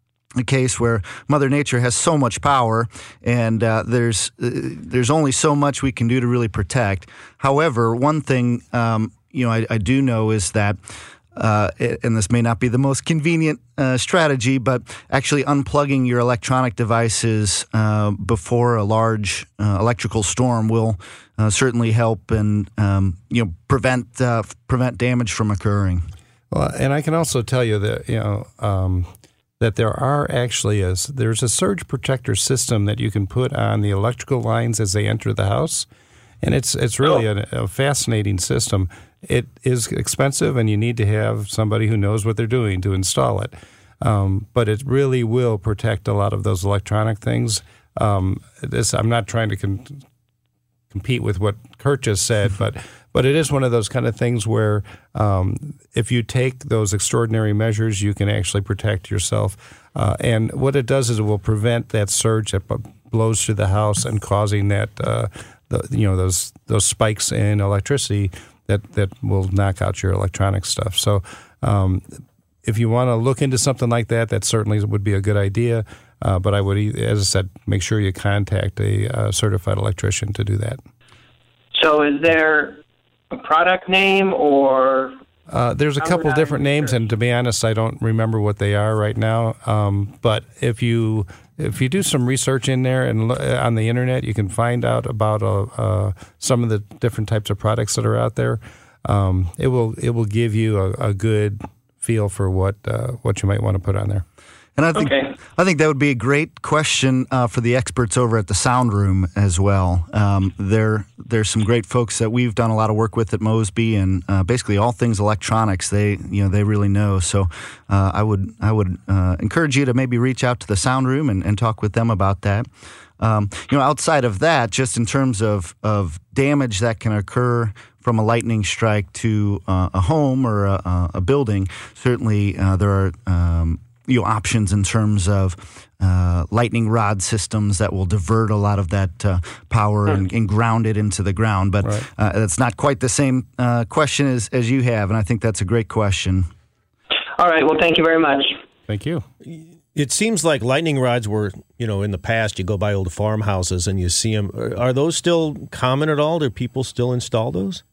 a case where Mother Nature has so much power, and uh, there's uh, there's only so much we can do to really protect. However, one thing um, you know I, I do know is that uh, and this may not be the most convenient uh, strategy, but actually unplugging your electronic devices uh, before a large uh, electrical storm will certainly help and um, you know prevent prevent damage from occurring. Well, and I can also tell you that you know um, that there are actually a there's a surge protector system that you can put on the electrical lines as they enter the house, and it's it's really oh. a, a fascinating system it is expensive, and you need to have somebody who knows what they're doing to install it. Um, but it really will protect a lot of those electronic things. Um, this, I'm not trying to con- compete with what Kurt just said, but but it is one of those kind of things where um, if you take those extraordinary measures, you can actually protect yourself. Uh, and what it does is it will prevent that surge that blows through the house and causing that uh, the, you know those those spikes in electricity that that will knock out your electronic stuff. So. Um, if you want to look into something like that, that certainly would be a good idea. Uh, but I would, as I said, make sure you contact a uh, certified electrician to do that. So, is there a product name or? Uh, there's a couple different names, and to be honest, I don't remember what they are right now. Um, but if you if you do some research in there and uh, on the internet, you can find out about uh, uh, some of the different types of products that are out there. Um, it will it will give you a, a good feel for what uh, what you might want to put on there. And I think okay. I think that would be a great question uh, for the experts over at the Sound Room as well. Um, there there's some great folks that we've done a lot of work with at Mosby, and uh, basically all things electronics. They you know they really know. So uh, I would I would uh, encourage you to maybe reach out to the Sound Room and, and talk with them about that. Um, you know, outside of that, just in terms of of damage that can occur from a lightning strike to uh, a home or a, a building, certainly uh, there are um, you know, options in terms of uh, lightning rod systems that will divert a lot of that uh, power and, and, ground it into the ground. But right. uh, that's not quite the same uh, question as, as you have, and I think that's a great question. All right. Well, thank you very much. Thank you. It seems like lightning rods were, you know, in the past, you go by old farmhouses and you see them. Are those still common at all? Do people still install those?